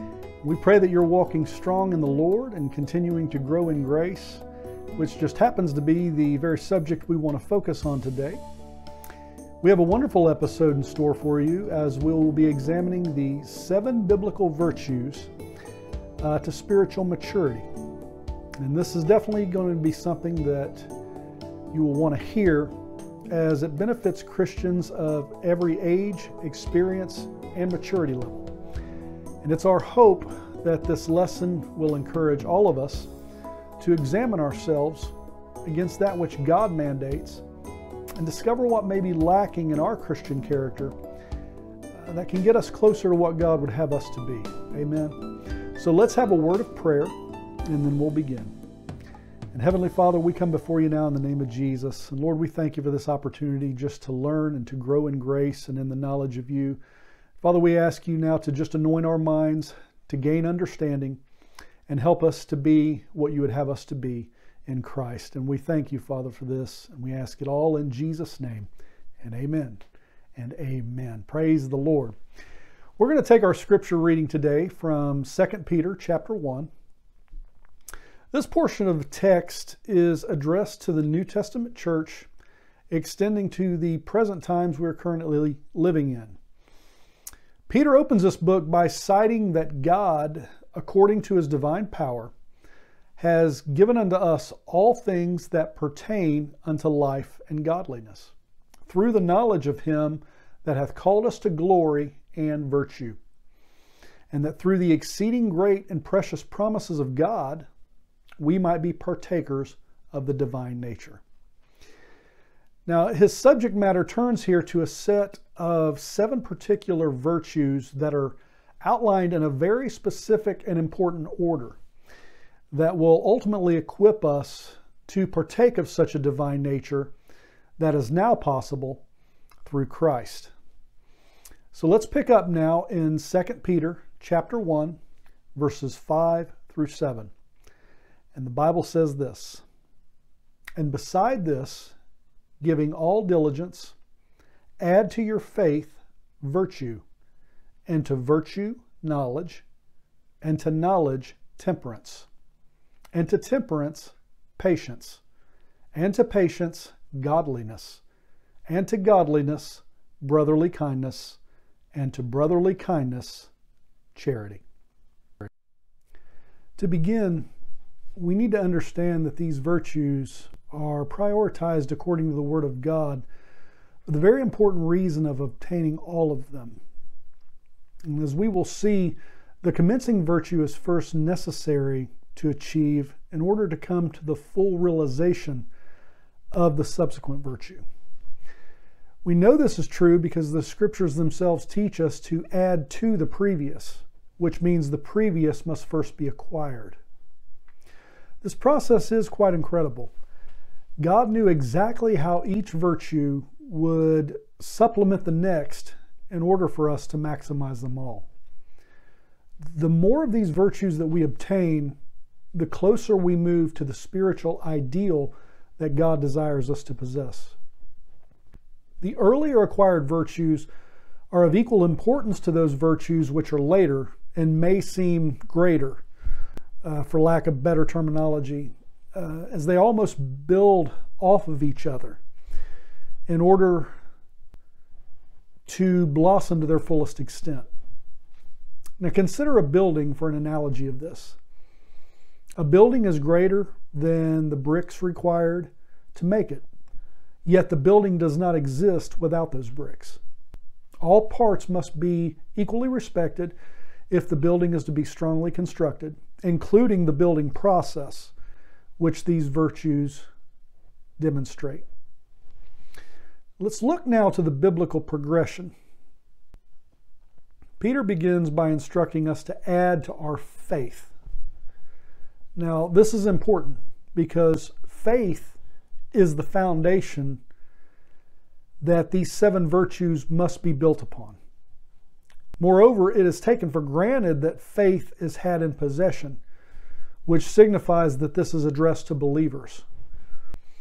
We pray that you're walking strong in the Lord and continuing to grow in grace, which just happens to be the very subject we want to focus on today. We have a wonderful episode in store for you as we'll be examining the seven biblical virtues uh, to spiritual maturity. And this is definitely going to be something that you will want to hear as it benefits Christians of every age, experience, and maturity level. And it's our hope that this lesson will encourage all of us to examine ourselves against that which God mandates and discover what may be lacking in our Christian character uh, that can get us closer to what God would have us to be. Amen. So let's have a word of prayer and then we'll begin. And Heavenly Father, we come before you now in the name of Jesus. And Lord, we thank you for this opportunity just to learn and to grow in grace and in the knowledge of you. Father, we ask you now to just anoint our minds, to gain understanding, and help us to be what you would have us to be in Christ. And we thank you, Father, for this. And we ask it all in Jesus' name. And amen and amen. Praise the Lord. We're going to take our scripture reading today from 2 Peter chapter 1 this portion of text is addressed to the New Testament church, extending to the present times we're currently living in. Peter opens this book by citing that God, according to his divine power, has given unto us all things that pertain unto life and godliness, through the knowledge of him that hath called us to glory and virtue, and that through the exceeding great and precious promises of God, we might be partakers of the divine nature. Now, his subject matter turns here to a set of seven particular virtues that are outlined in a very specific and important order that will ultimately equip us to partake of such a divine nature that is now possible through Christ. So let's pick up now in 2 Peter chapter 1 verses 5 through 7. And the Bible says this And beside this, giving all diligence, add to your faith virtue, and to virtue, knowledge, and to knowledge, temperance, and to temperance, patience, and to patience, godliness, and to godliness, brotherly kindness, and to brotherly kindness, charity. To begin, we need to understand that these virtues are prioritized according to the Word of God for the very important reason of obtaining all of them. And as we will see, the commencing virtue is first necessary to achieve in order to come to the full realization of the subsequent virtue. We know this is true because the scriptures themselves teach us to add to the previous, which means the previous must first be acquired. This process is quite incredible. God knew exactly how each virtue would supplement the next in order for us to maximize them all. The more of these virtues that we obtain, the closer we move to the spiritual ideal that God desires us to possess. The earlier acquired virtues are of equal importance to those virtues which are later and may seem greater uh, for lack of better terminology, uh, as they almost build off of each other in order to blossom to their fullest extent. Now, consider a building for an analogy of this. A building is greater than the bricks required to make it, yet the building does not exist without those bricks. All parts must be equally respected if the building is to be strongly constructed including the building process, which these virtues demonstrate. Let's look now to the biblical progression. Peter begins by instructing us to add to our faith. Now, this is important because faith is the foundation that these seven virtues must be built upon. Moreover, it is taken for granted that faith is had in possession, which signifies that this is addressed to believers.